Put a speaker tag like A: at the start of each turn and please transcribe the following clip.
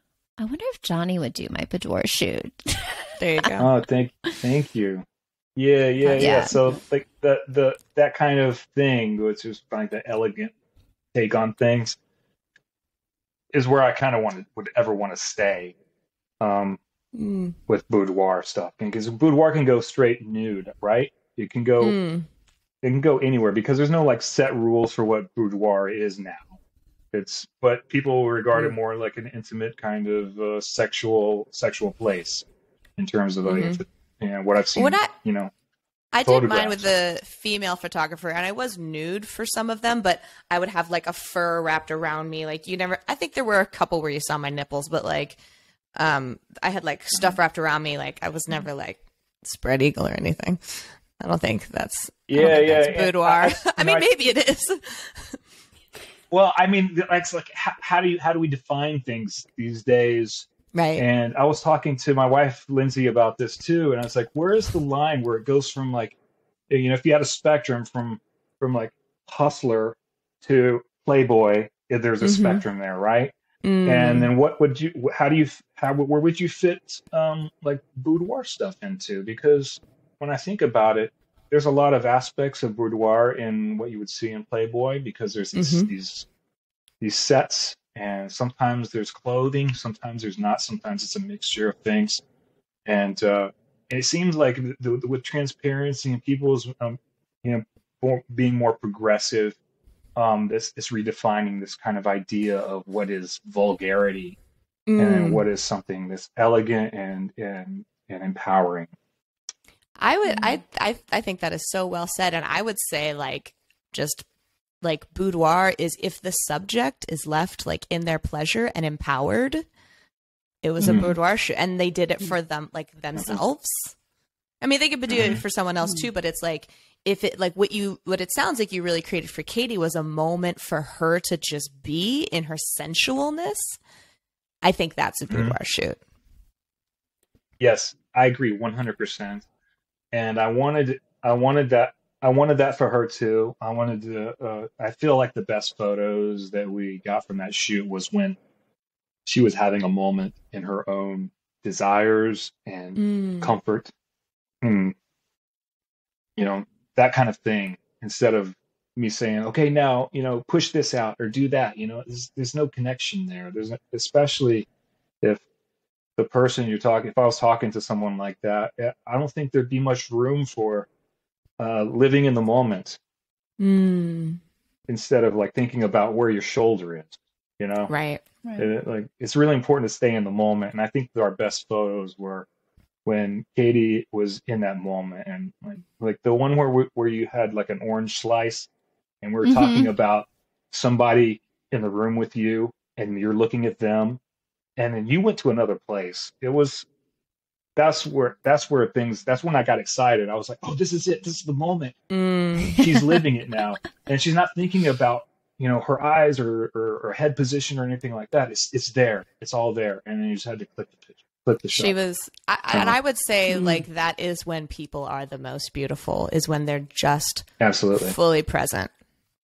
A: I wonder if Johnny would do my boudoir shoot.
B: there you go.
C: oh thank thank you yeah yeah yeah,
A: Yeah.
C: so like the the that kind of thing which is like the elegant take on things is where i kind of wanted would ever want to stay um
B: Mm.
C: with boudoir stuff because boudoir can go straight nude right it can go
B: Mm.
C: it can go anywhere because there's no like set rules for what boudoir is now it's but people regard it more like an intimate kind of uh, sexual sexual place in terms of like
B: Mhm.
C: you know, what i've seen
B: When I-
C: you know
B: I did mine with a female photographer, and I was nude for some of them, but I would have like a fur wrapped around me. Like you never. I think there were a couple where you saw my nipples, but like, um, I had like stuff wrapped around me. Like I was never like spread eagle or anything. I don't think that's.
C: Yeah,
B: think
C: yeah,
B: that's
C: yeah.
B: Boudoir.
C: I-
B: I,
C: I-
B: mean,
C: no, I-
B: maybe it is.
C: well i mean it's like how, how do you how do we define things these days
B: right.
C: And I was talking to my wife Lindsay about this too, and I was like, "Where is the line where it goes from like, you know, if you had a spectrum from from like hustler to playboy, if there's a
B: Mhm.
C: spectrum there, right?
B: Mm.
C: And then what would you? How do you? How where would you fit um like boudoir stuff into? Because when I think about it, there's a lot of aspects of boudoir in what you would see in Playboy because there's these
B: Mhm.
C: these these sets and sometimes there's clothing sometimes there's not sometimes it's a mixture of things and uh it seems like the, the, with transparency and people's um, you know being more progressive um this this redefining this kind of idea of what is vulgarity
B: Mm.
C: and what is something that's elegant and and and empowering
B: I would I I I think that is so well said. And I would say like just like boudoir is if the subject is left like in their pleasure and empowered it was
C: Mhm.
B: a boudoir shoot and they did it for them like themselves. I mean they could do it
C: Mhm.
B: for someone else too but it's like if it like what you what it sounds like you really created for Katie was a moment for her to just be in her sensualness. I think that's a boudoir shoot.
C: Yes, I agree 100%. And I wanted I wanted that I wanted that for her too. I wanted to. Uh, I feel like the best photos that we got from that shoot was when she was having a moment in her own desires and
B: Mm.
C: comfort, and you know that kind of thing. Instead of me saying, "Okay, now you know, push this out or do that," you know, there's, there's no connection there. There's especially if the person you're talking. If I was talking to someone like that, eh, I don't think there'd be much room for uh, living in the moment
B: Mm.
C: instead of like thinking about where your shoulder is. You know,
B: Right.
C: It- like it's really important to stay in the moment, and I think our best photos were when Katie was in that moment, and like like the one where we, where you had like an orange slice, and we were
A: Mhm.
C: talking about somebody in the room with you, and you're looking at them, and then you went to another place. It was that's where that's where things that's when I got excited. I was like, oh, this is it. This is the moment
B: Mm.
C: she's living it now and she's not thinking about you know her eyes or, or, or head position or anything like that it's it's there it's all there and then you just had to click the picture click the shot
B: She was, I, I- and I would say
D: Mm.
B: like that is when people are the most beautiful is when they're just
C: absolutely
B: fully present,